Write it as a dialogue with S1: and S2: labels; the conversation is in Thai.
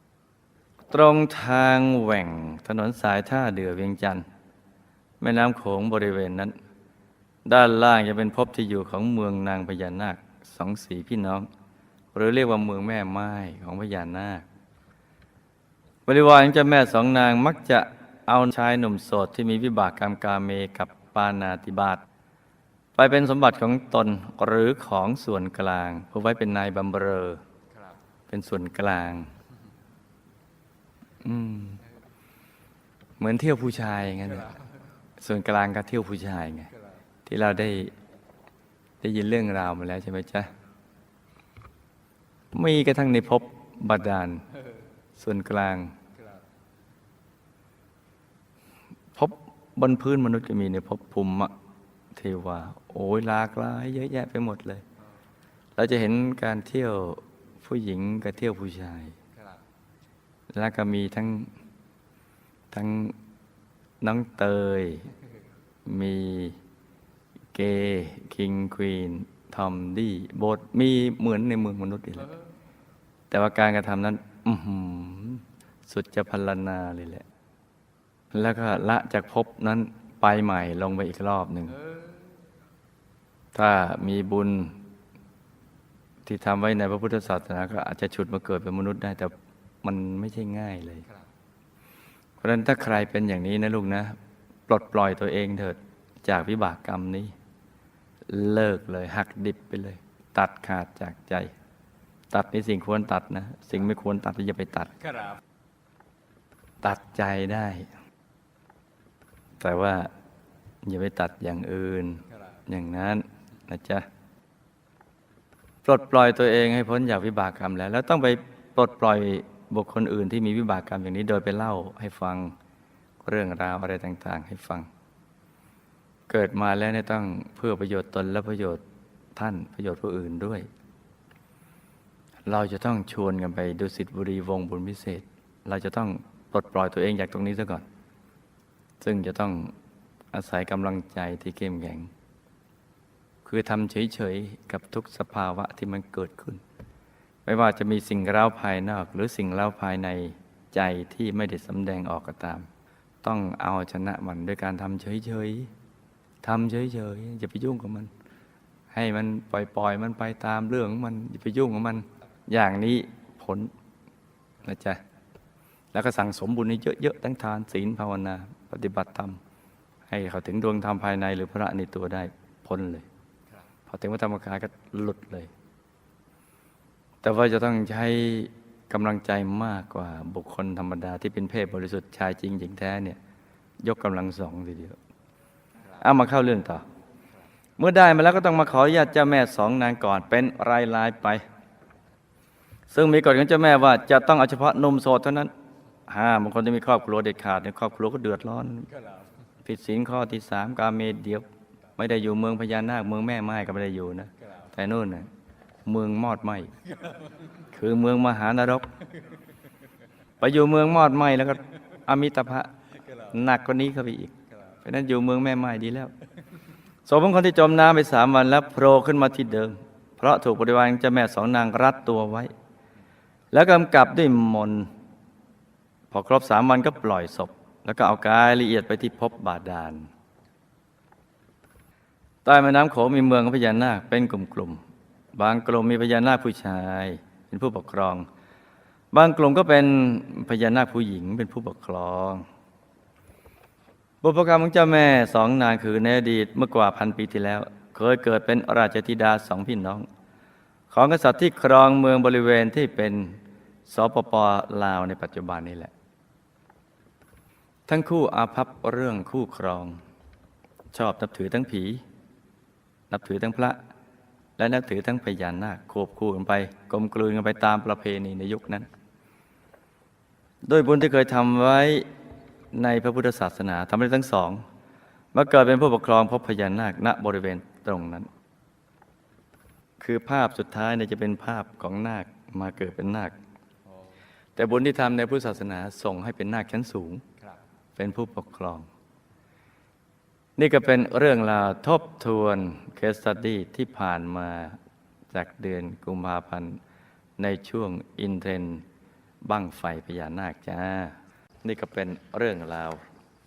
S1: ตรงทางแหว่งถนนสายท่าเดือเวียงจันทร์แม่น้ำโขงบริเวณนั้น ด้านล่างจะเป็นภพที่อยู่ของเมืองนางพญานาคสองสีพี่น้อง หรือเรียกว่าเมืองแม่ไม้ของพญานาค บริวารของเจ้าแม่สองนางมักจะเอาชายหนุ่มโสดที่มีวิบากกรรมกาเมกับปานาติบาต ไปเป็นสมบัติของตนหรือของส่วนกลางเพื่อไว้เป็นนายบำเรอ
S2: รับ
S1: เป็นส่วนกลาง อืม เหมือนเที่ยวผู้ชายงั้นส่วนกลางก็เที่ยวผู้ชายไงที่เราได้ได้ยินเรื่องราวมาแล้วใช่ไหมจ๊ะมีกระทั่งในภพบาดาล ส่วนกลาง
S2: ครับ
S1: ภพบนพื้นมนุษย์ก็มีในภพภูมิ เทวา โอ้ยหลากหลายเยอะแยะไปหมดเลย เราจะเห็นการเที่ยวผู้หญิงกับเที่ยวผู้ชาย แล้วก็มีทั้งทั้งน้องเตย มีเกย์คิงควีนทอมดี้โบทมีเหมือนในเมืองมนุษย์นี่แหละแต่ว่าการกระทำนั้นสุดจะพัลนาเลยแหละ แล้วก็ละจากภพนั้น ไปใหม่ลงไปอีกรอบหนึ่ง
S2: เออ
S1: ถ้ามีบุญที่ทำไว้ในพระพุทธศาสนาก็อาจจะฉุดมาเกิดเป็นมนุษย์ได้ แต่มันไม่ใช่ง่ายเลย
S2: ครับ
S1: เพราะฉะนั้นถ้าใครเป็นอย่างนี้นะลูกนะ ปลดปล่อยตัวเองเถิดจากวิบากกรรมนี้ เลิกเลยหักดิบไปเลย ตัดขาดจากใจ ตัดในสิ่งควรตัดนะ สิ่งไม่ควรตัดอย่าไปตัด
S2: ครับ
S1: ตัดใจได้ แต่ว่าอย่าไปตัดอย่างอื่น อย่างนั้นนะจ๊ะปลดปล่อยตัวเองให้พ้นจากวิบากกรรมแล้ว แล้วต้องไปปลดปล่อยบุคคลอื่นที่มีวิบากกรรมอย่างนี้โดยไปเล่าให้ฟังเรื่องราวอะไรต่าง ๆ ให้ฟัง เกิดมาแล้วเนี่ยต้องเพื่อประโยชน์ตนและประโยชน์ท่านประโยชน์ผู้อื่นด้วย เราจะต้องชวนกันไปดูสิทธิบุรีวงบุญพิเศษ เราจะต้องปลดปล่อยตัวเองจากตรงนี้ซะก่อน ซึ่งจะต้องอาศัยกำลังใจที่เข้มแข็ง คือทำเฉยๆ กับทุกสภาวะที่มันเกิดขึ้น ไม่ว่าจะมีสิ่งเร้าภายนอก หรือสิ่งเร้าภายในใจที่ไม่ได้สำแดงออกก็ตาม ต้องเอาชนะมันด้วยการทำเฉยๆทำเฉยๆอย่าไปยุ่งกับมัน ให้มันปล่อยๆ มันไปตามเรื่องมันอย่าไปยุ่งกับมัน อย่างนี้ผลนะจ๊ะแล้วก็สั่งสมบุญให้เยอะๆทั้งทานศีลภาวนา ปฏิบัติธรรมให้เขาถึงดวงธรรมภายในหรือพระในตัวได้พ้นเลยพอถึงวัฏธรรมกายก็หลุดเลย แต่ว่าจะต้องใช้กำลังใจมากกว่าบุคคลธรรมดาที่เป็นเพศบริสุทธิ์ชายจริงหญิงแท้เนี่ยยกกำลังสองทีเดียวเอามาเข้าเรื่องต่อ เมื่อได้มาแล้วก็ต้องมาขออนุญาตเจ้าแม่สองนางก่อนเป็นรายลายไป ซึ่งมีกฎของเจ้าแม่ว่าจะต้องเอาเฉพาะนมโสดเท่านั้น ห้ามบางคนจะมีครอบครัวเด็ดขาดเนี่ยครอบครัวก็เดือดร้อน ผิดศีลข้อที่สามกาเมเดียว ไม่ได้อยู่เมืองพญานาคเมืองแม่ไม้ก็ไม่ได้อยู่นะ แต่นู่นน่ะเมืองมอดไหมคือเมืองมหานรก ไปอยู่เมืองมอดไหมแล้วก็อมิตภะหนักกว่านี้เข้าไปอีก เพราะนั้นอยู่เมืองแม่ไม้ดีแล้วศพของคนที่จมน้ำไปสามวันแล้วโผล่ขึ้นมาที่เดิม เพราะถูกบริวารเจ้าแม่สองนางรัดตัวไว้ แล้วกำกับด้วยมนต์ พอครบสามวันก็ปล่อยศพ แล้วก็เอากายละเอียดไปที่พบาดาลใต้แม่น้ำโขงมีเมืองของพญานาคเป็นกลุ่มๆบางกลุ่มมีพญานาคผู้ชาย เป็นผู้ปกครอง บางกลุ่มก็เป็นพญานาคผู้หญิงเป็นผู้ปกครอง บุพกรรมของเจ้าแม่สองนางคือในอดีตเมื่อกว่าพันปีที่แล้ว เคยเกิดเป็นราชธิดาสองพี่น้อง ของกษัตริย์ที่ครองเมืองบริเวณที่เป็นสปปลาวในปัจจุบันนี้แหละ ทั้งคู่อาภัพเรื่องคู่ครอง ชอบนับถือทั้งผี นับถือทั้งพระ และนับถือทั้งพญานาคควบคู่กันไปกลมกลืนกันไปตามประเพณีในยุคนั้น โดยบุญที่เคยทำไว้ในพระพุทธศาสนาทำให้ทั้งสองมาเกิดเป็นผู้ปกครองพบพญานาคณบริเวณตรงนั้น คือภาพสุดท้ายเนี่ยจะเป็นภาพของนาคมาเกิดเป็นนาค แต่บุญที่ทำในพุทธศาสนาส่งให้เป็นนาคชั้นสูง เป็นผู้ปกครอง นี่ก็เป็นเรื่องราวทบทวนเคสตัดดี้ที่ผ่านมาจากเดือนกุมภาพันธ์ ในช่วงอินเทรนบั้งไฟพญานาคจ้า นี่ก็เป็นเรื่องราว